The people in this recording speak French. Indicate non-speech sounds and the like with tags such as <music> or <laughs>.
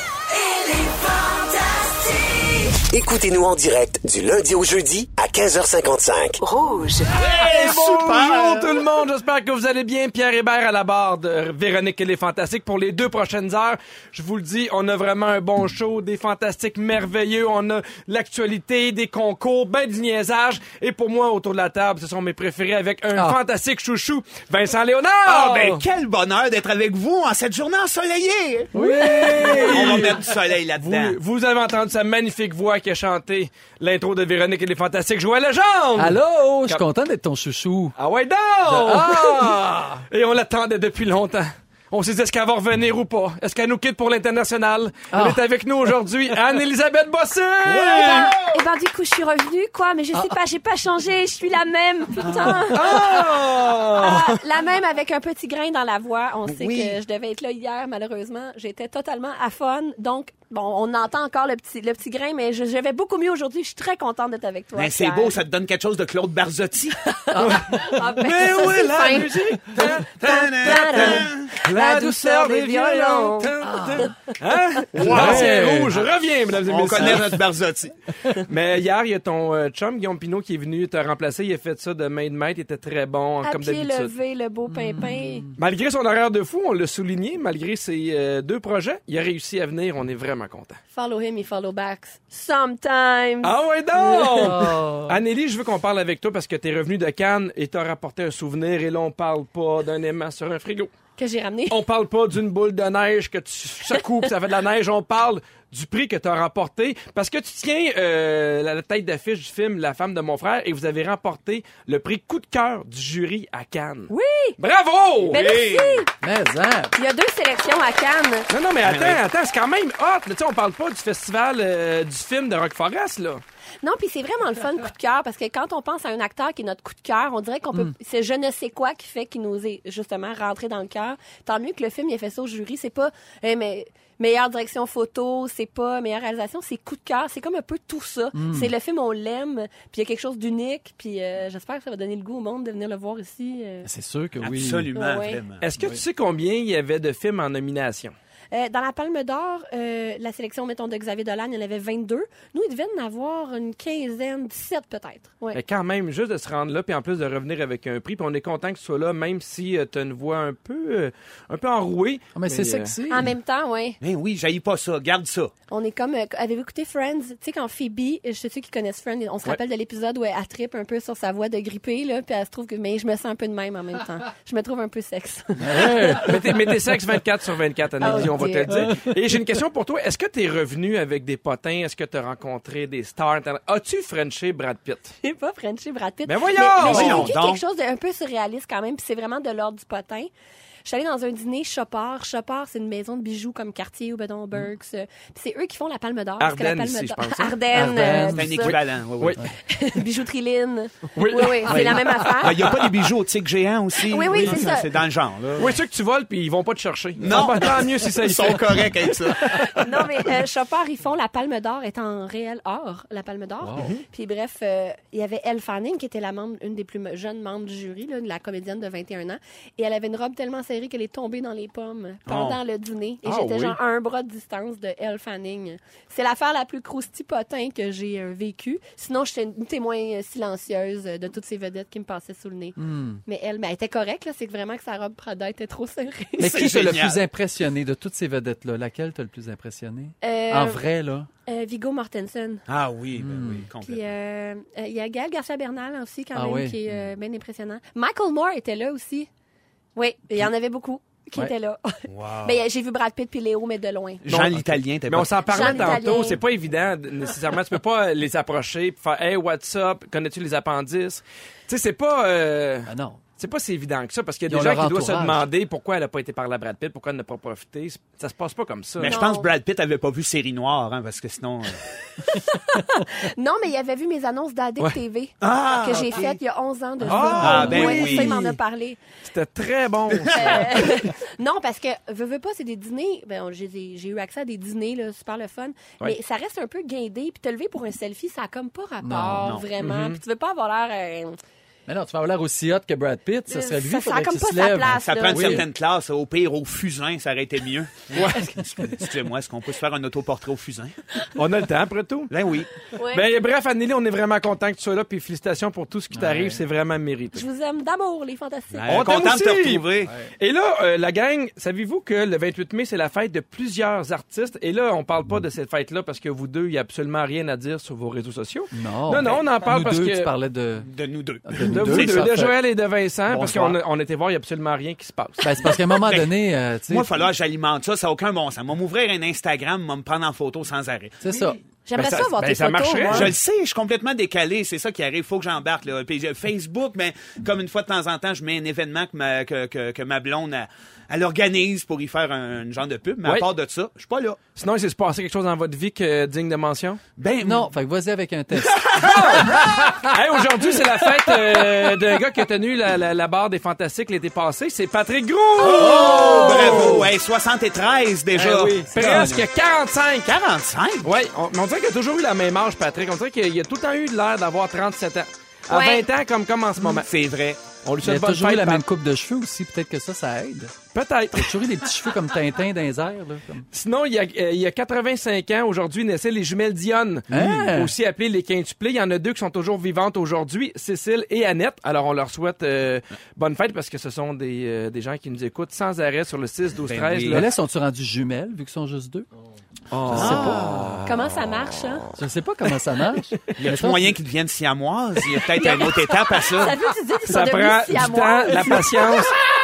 Écoutez-nous en direct du lundi au jeudi à 15h55. Rouge. Hey, Bonjour tout le monde, j'espère que vous allez bien. Pierre Hébert à la barre de Véronique et les Fantastiques pour les deux prochaines heures. Je vous le dis, on a vraiment un bon show, des fantastiques merveilleux, on a l'actualité, des concours, ben du niaisage. Et pour moi, autour de la table, ce sont mes préférés avec un fantastique chouchou, Vincent Ah, Léonard! ben quel bonheur d'être avec vous en cette journée ensoleillée! oui! On va mettre du soleil Vous, là-dedans. vous avez entendu sa magnifique voix qui a chanté l'intro de Véronique et les Fantastiques. Joël Legendre! Allô, je suis content d'être ton chouchou. Ah ouais, donc! <laughs> Et on l'attendait depuis longtemps. On s'est dit, est-ce qu'elle va revenir ou pas? Est-ce qu'elle nous quitte pour l'international? Elle est avec nous <laughs> aujourd'hui, Anne-Elisabeth Bossé! Ben, et ben du coup, je suis revenue, quoi, mais je sais pas, j'ai pas changé, je suis la même, putain. Ah! Ah, la même avec un petit grain dans la voix. On sait Oui. que je devais être là hier, malheureusement. J'étais totalement à fun, donc bon, on entend encore le petit, le petit grain, mais je, je vais beaucoup mieux aujourd'hui. Je suis très contente d'être avec toi. Ben, c'est Pierre. beau, ça te donne quelque chose de <laughs> Claude Barzotti. Ah, ben, Mais ça, où est c'est la fin. musique? Tadam. La douceur des violons! Ah. Hein? L'ancien rouge revient, mesdames et On messieurs! connaît notre Barzotti. Mais hier, il y a ton euh, chum, Guillaume Pinot, qui est venu te remplacer. Il a fait ça de main de maître. Il était très bon, hein, À comme pied d'habitude. levé, le beau pimpin. Malgré son horaire de fou, on l'a souligné, malgré ses euh, deux projets, il a réussi à venir, on est vraiment content. Follow him, he follow back. Sometimes. Ah ouais donc! Annélie, je veux qu'on parle avec toi parce que t'es revenu de Cannes et t'as rapporté un souvenir et là on parle pas d'un aimant sur un frigo. Que j'ai ramené. On parle pas d'une boule de neige que tu secoues pis ça fait de la neige, on parle du prix que t'as remporté parce que tu tiens euh, la la tête d'affiche du film La femme de mon frère et vous avez remporté le prix coup de cœur du jury à Cannes. Oui! Bravo! Mais Oui. Eh, merci! Mais hein, Il y a deux sélections à Cannes. Non, non, mais attends, attends, c'est quand même hot. là. Tu sais, on parle pas du festival euh, du film de Rock Forest, là. Non, puis c'est vraiment le fun coup de cœur parce que quand on pense à un acteur qui est notre coup de cœur, on dirait qu'on peut c'est je ne sais quoi qui fait qu'il nous est justement rentré dans le cœur. Tant mieux que le film ait fait ça au jury, c'est pas eh, mais meilleure direction photo, c'est pas meilleure réalisation, c'est coup de cœur, c'est comme un peu tout ça. C'est le film on l'aime, puis il y a quelque chose d'unique, puis euh, j'espère que ça va donner le goût au monde de venir le voir ici. euh. c'est sûr que oui. Absolument, Ouais. vraiment. Est-ce que tu sais combien il y avait de films en nomination? Euh, dans la Palme d'Or, euh, la sélection mettons de Xavier Dolan, il y en avait 22. Nous, ils devaient en avoir une quinzaine, 17 peut-être. Ouais. Mais Euh, quand même, juste de se rendre là, puis en plus de revenir avec un prix, puis on est content que tu sois là, même si tu as une voix un peu, euh, un peu enrouée. Ah, mais c'est Mais, euh, sexy. En même temps, ouais. Ben oui, j'aille pas ça, garde ça. On est comme. euh, Avez-vous écouté Friends? Tu sais, quand Phoebe, je sais ceux qui connaissent Friends, on se Ouais. rappelle de l'épisode où elle tripe un peu sur sa voix de grippée, là, puis elle se trouve que. Mais je me sens un peu de même en même temps. Je me trouve un peu sexe. <laughs> euh, <laughs> mais t'es- mais t'es sexe 24 sur 24, Annélie, Ah, Oh on va te dear. le dire. Et j'ai une question pour toi. Est-ce que t'es revenu avec des potins? Est-ce que t'as rencontré des stars? T'as- As-tu Frenché Brad Pitt? J'ai pas Frenchie Brad Pitt. Ben voyons! Mais, mais j'ai Voyons vécu donc. quelque chose d'un peu surréaliste quand même, puis c'est vraiment de l'ordre du potin. Je suis allée dans un dîner Chopard. Chopard, c'est une maison de bijoux comme Cartier ou Mm. Bedon Burks. euh, Puis c'est eux qui font la Palme d'Or. parce que la Ardennes Palme ici, je d'Or- pense. <laughs> Ardennes. euh, Ardennes. C'est un tout ça. équivalent. Oui, oui. Oui. <laughs> Bijouterie Lynn. Oui. Oui, oui, c'est la même affaire. Ah, Il y a pas des bijoux au tigre géant aussi? Oui, oui, c'est ça. C'est dans le genre, là. Oui, ceux que tu voles, puis ils vont pas te chercher. Non. Ah, bah, tant mieux si ça y Ils sont fait. corrects <laughs> avec ça. non, mais euh, Chopard, ils font la Palme d'Or est en réel or, la Palme d'Or. Mhm. Puis bref, euh, il y avait Elle Fanning, qui était la membre, une des plus me- jeunes membres du jury, là, la comédienne de 21 ans. Et elle avait une robe tellement serrée qu'elle est tombée dans les pommes pendant le dîner. Et Ah j'étais oui. genre à un bras de distance de Elle Fanning. C'est l'affaire la plus croustipotin que j'ai euh, vécue. Sinon, j'étais une témoin euh, silencieuse euh, de toutes ces vedettes qui me passaient sous le nez. Hmm. Mais elle, ben, elle était correcte, là. C'est que vraiment que sa robe Prada était trop serrée. Mais C'est qui t'a le génial. plus impressionné de toutes ces vedettes-là? Laquelle t'a le plus impressionné? Euh, En vrai, là. euh, Vigo Mortensen. Ah oui, ben Hmm. oui, Puis complètement. euh, euh, il y a Gaël Garcia Bernal aussi, quand Ah même, oui. qui est euh, bien impressionnant. Michael Moore était là aussi. Oui, il y en avait beaucoup qui Ouais. étaient là. <laughs> Wow. Mais euh, j'ai vu Brad Pitt puis Léo, mais de loin. Jean l'Italien, t'es euh, Mais on pas... s'en parlait Jean tantôt, Italien. c'est pas évident d- nécessairement. tu peux pas les approcher, pis faire Hey, what's up? Connais-tu les appendices? Tu sais, c'est pas. euh, Ah non. C'est pas si évident que ça, parce qu'il y a Ils des ont gens leur qui doivent se entourage. demander pourquoi elle a pas été par la Brad Pitt, pourquoi elle n'a pas profité. C'est- Ça se passe pas comme ça. Mais je Non. pense que Brad Pitt avait pas vu Série Noire, hein, parce que sinon... euh, Non, mais il avait vu mes annonces d'Addict TV Ah, que j'ai ok. faites il y a 11 ans de ça. Ah, ben Ouais, oui. Ça, il m'en a parlé. C'était très <laughs> bon. Euh, non, parce que, veux, veux pas, c'est des dîners. Ben, on- j'ai des- j'ai eu accès à des dîners, là, super le fun. Ouais. Mais ça reste un peu guindé. Puis te lever pour un selfie, ça a comme pas rapport, Non, non. vraiment. Puis tu veux pas avoir l'air. euh, Mais non, tu vas avoir l'air aussi hot que Brad Pitt, ça serait lui Ça- ça faudrait a comme qu'il se pas sa lève. place. Ça prend une Oui. certaine classe. Au pire, au fusain, ça aurait été mieux. Excusez-moi, est-ce qu'on peut se faire un autoportrait au fusain? On a le temps, après tout. Ben oui. Ouais. Ben, bref, Anneli, on est vraiment content que tu sois là, puis félicitations pour tout ce qui t'arrive, c'est vraiment mérité. Je vous aime d'amour, les fantastiques. On Euh, t'aime content de te aussi. retrouver. Et là, euh, la gang, savez-vous que le 28 mai, c'est la fête de plusieurs artistes? Et là, on parle pas de cette fête-là parce que vous deux, il n'y a absolument rien à dire sur vos réseaux sociaux. Non. ben, Non, non, on en parle Nous parce deux, que- tu parlais de... De nous deux. de De nous vous deux, deux, ça de fait- Joël et de Vincent, parce Bonsoir. qu'on a- on était voir, il n'y a absolument rien qui se passe. Ben, c'est parce qu'à <laughs> un moment donné, euh, tu sais, Moi, il falloir que j'alimente ça. Ça n'a aucun bon sens. Moi, m'ouvrir un Instagram, moi, me prendre en photo sans arrêt. c'est ça. J'aimerais Ben, ça, ça- avoir ben, tes ça photos. hein. marcherait. moi. Je le sais, je suis complètement décalé. C'est ça qui arrive. Faut que j'embarque. Là. Puis j'ai Facebook, mais comme une fois de temps en temps, je mets un événement que ma, que, que- que ma blonde elle, elle organise pour y faire un, une genre de pub. Mais à Ouais. part de ça, je suis pas là. Sinon, il s'est passé quelque chose dans votre vie que, digne de mention? Ben Non, fait que vas-y avec un test. Hey, aujourd'hui, c'est la fête euh, d'un gars qui a tenu la, la- la barre des fantastiques l'été passé. C'est Patrick Gros! Oh, bravo! Hey, 73 déjà. Eh oui, presque 45! 45? Oui, on, mais on dirait qu'il a toujours eu la même âge, Patrick. On dirait qu'il a tout le temps eu l'air d'avoir 37 ans. À Ouais. 20 ans, comme, comme en ce moment. C'est vrai. On lui Il a souhaite bonne toujours eu fête, la Pat. même coupe de cheveux aussi, peut-être que ça, ça aide. Peut-être. T'as toujours eu des petits cheveux comme Tintin dans les airs, là. comme- Sinon, il y a, euh, il y a 85 ans, aujourd'hui, naissaient les jumelles Dionne, Ah. Hein? aussi appelées les quintuplés. Il y en a deux qui sont toujours vivantes aujourd'hui, Cécile et Annette. Alors, on leur souhaite euh, bonne fête parce que ce sont des, euh, des gens qui nous écoutent sans arrêt sur le 6, 12, Ben 13. oui. là. Mais là, sont-tu rendus jumelles, vu qu'ils sont juste deux? Je sais pas. Comment ça marche, hein? Je sais pas comment ça marche. Il y a Mais tout ça, moyen qu'ils deviennent siamoises. Il y a peut-être une autre étape à ça. T'as vu, tu dis qu'ils <laughs> sont Ça prend devenus si du à temps, moi. de la <laughs> patience.